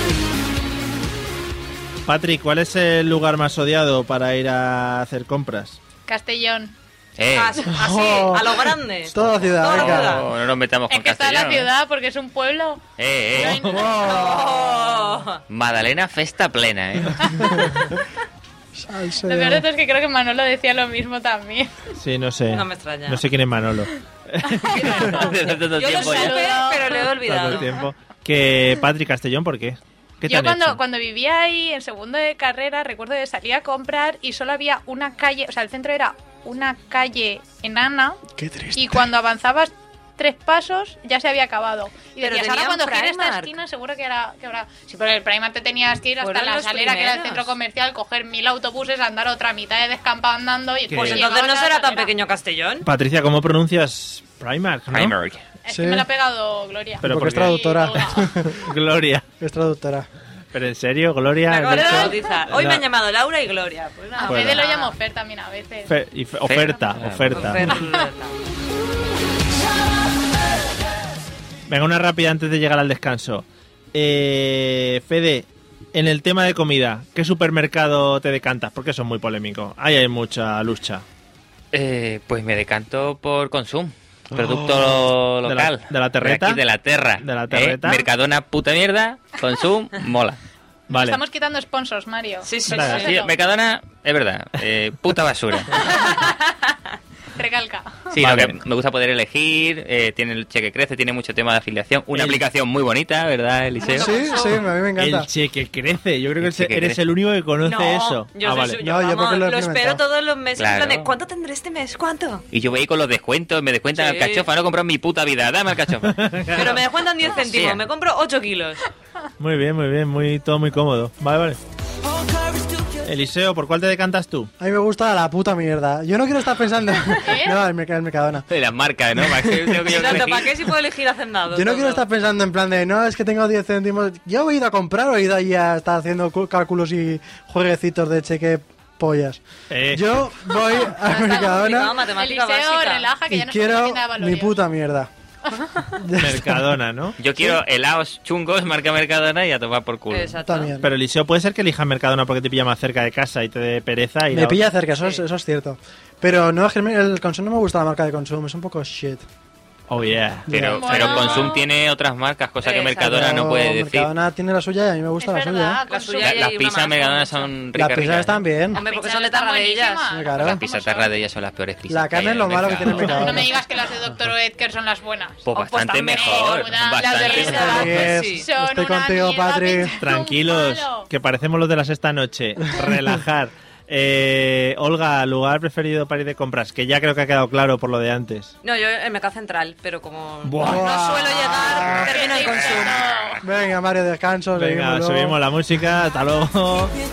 Patrick, ¿cuál es el lugar más odiado para ir a hacer compras? Castellón. Eh, Así, así, a lo grande. Toda ciudad, Toda venga. ciudad. no, no nos metamos Es con que está la Castellón. ciudad porque es un pueblo. Eh, eh. No hay- Oh. Madalena festa plena, eh. Salsa Lo de- peor de todo es que creo que Manolo decía lo mismo también. Sí, no sé. No me extraña. Eh, No sé quién es Manolo. Desde tanto Yo lo tiempo ya. supe, pero lo he Tanto olvidado. tiempo. Que Patrick Castellón, ¿por qué? ¿Qué te Yo han cuando, hecho? cuando vivía ahí, en segundo de carrera, recuerdo que salía a comprar y solo había una calle, o sea, el centro era una calle enana Qué triste. y Este. cuando avanzabas tres pasos ya se había acabado. Y Pero decías, ahora tenía cuando un gire esta Primark". esquina seguro que era que habrá... Sí, pero el Primark te tenías que ir hasta Fueron la los salera, que era el primeros. centro comercial, coger mil autobuses, andar otra mitad de descampado andando y... ¿Qué? Pues entonces no llegabas a la será tan salera. pequeño Castellón. Patricia, ¿cómo pronuncias Primark? no? Primark. Es Sí. que me lo ha pegado Gloria. Pero Porque ¿por es qué? traductora. Gloria. es traductora. Pero en serio, Gloria. Me ¿has acabo de dicho? bautizar. Hoy me No. han llamado Laura y Gloria. Pues nada, A Bueno. Fede lo llamo Fer también a veces. Fe- y fe- oferta, Fe- oferta. Oferta. Venga, una rápida antes de llegar al descanso. Eh, Fede, en el tema de comida, ¿qué supermercado te decantas? Porque eso es muy polémico. Ahí hay mucha lucha. Eh, pues me decanto por Consum. Producto Oh. ¿De la- local. de la terreta? De, aquí, de la terra. ¿De la ¿eh? terreta? Mercadona puta mierda. Consum mola. Vale. Estamos quitando sponsors, Mario. Sí, sí, Nada. Sí, sí. Mercadona es verdad. eh, puta basura. Recalca. Sí, Vale. lo que me gusta poder elegir. eh, tiene el cheque crece, tiene mucho tema de afiliación. Una El- aplicación muy bonita, ¿verdad, Eliseo? Sí, sí, a mí me encanta. El cheque crece. Yo creo que el El cheque eres crece. el único que conoce No, eso. Yo ah, soy vale. suyo. No, yo vamos, porque lo he lo espero implementado. todos los meses. en Claro. plan de, ¿Cuánto tendré este mes? ¿Cuánto? Y yo voy ahí con los descuentos, me descuentan Sí. al alcachofa, no he comprado en mi puta vida, dame alcachofa. Pero me descuentan 10 céntimos, Sí. me compro 8 kilos. Muy bien, muy bien. Muy, todo muy cómodo. Vale, vale. Eliseo, ¿por cuál te decantas tú? A mí me gusta la puta mierda. Yo no quiero estar pensando. no, el, merc- el Mercadona. De las marcas, ¿no? Para que tengo que yo Tanto, elegir. ¿para qué si puedo elegir hacendado? Yo no todo? quiero estar pensando en plan de, no, es que tengo 10 céntimos. Yo he ido a comprar o he ido ahí a estar haciendo cu- cálculos y jueguecitos de cheque pollas. Eh. Yo voy Ya al está complicado, Mercadona matemática Eliseo, básica. relaja que y ya no se quiero tiene nada mi puta mierda. Ya está. Mercadona, ¿no? Yo quiero helados chungos, marca Mercadona y a tomar por culo. Exacto. Puta mierda. Pero Eliseo, puede ser que elijas Mercadona porque te pilla más cerca de casa y te dé pereza. Y Me la- pilla cerca, eso, es- eso es cierto. Pero no, es que el consumo no me gusta la marca de consumo, es un poco shit. Oh, yeah. Pero, Bueno. pero Consum tiene otras marcas, cosa que Exacto. Mercadona no puede Pero decir. Mercadona tiene la suya y a mí me gusta la es suya. verdad, La con su- suya La- y las una pizzas más, Mercadona ¿no? son Las ricas. pizzas ricas, están bien. Hombre, porque Pizzas son de están Tarradellas. buenísimas. Claro. Las pizzas tarra de ellas son las peores pizzas. La carne que es lo hay en el malo que tiene mercado. Mercadona. No me digas que las de Dr. Edgar son las buenas. Pues Oh, pues bastante están mejor. mejor, las de bastante Risto mejor. Vázquez. Yes, sí. Son Estoy una contigo, mierda, Patri. pinche un Tranquilos, palo. que parecemos los de las esta noche. Relajar. Eh, Olga, lugar preferido para ir de compras, que ya creo que ha quedado claro por lo de antes. No, yo en Mercado Central, pero como Buah. no suelo Ah. llegar, pues termino en consumo. Venga, Mario, descanso. Venga, seguimos luego. subimos la música, hasta luego.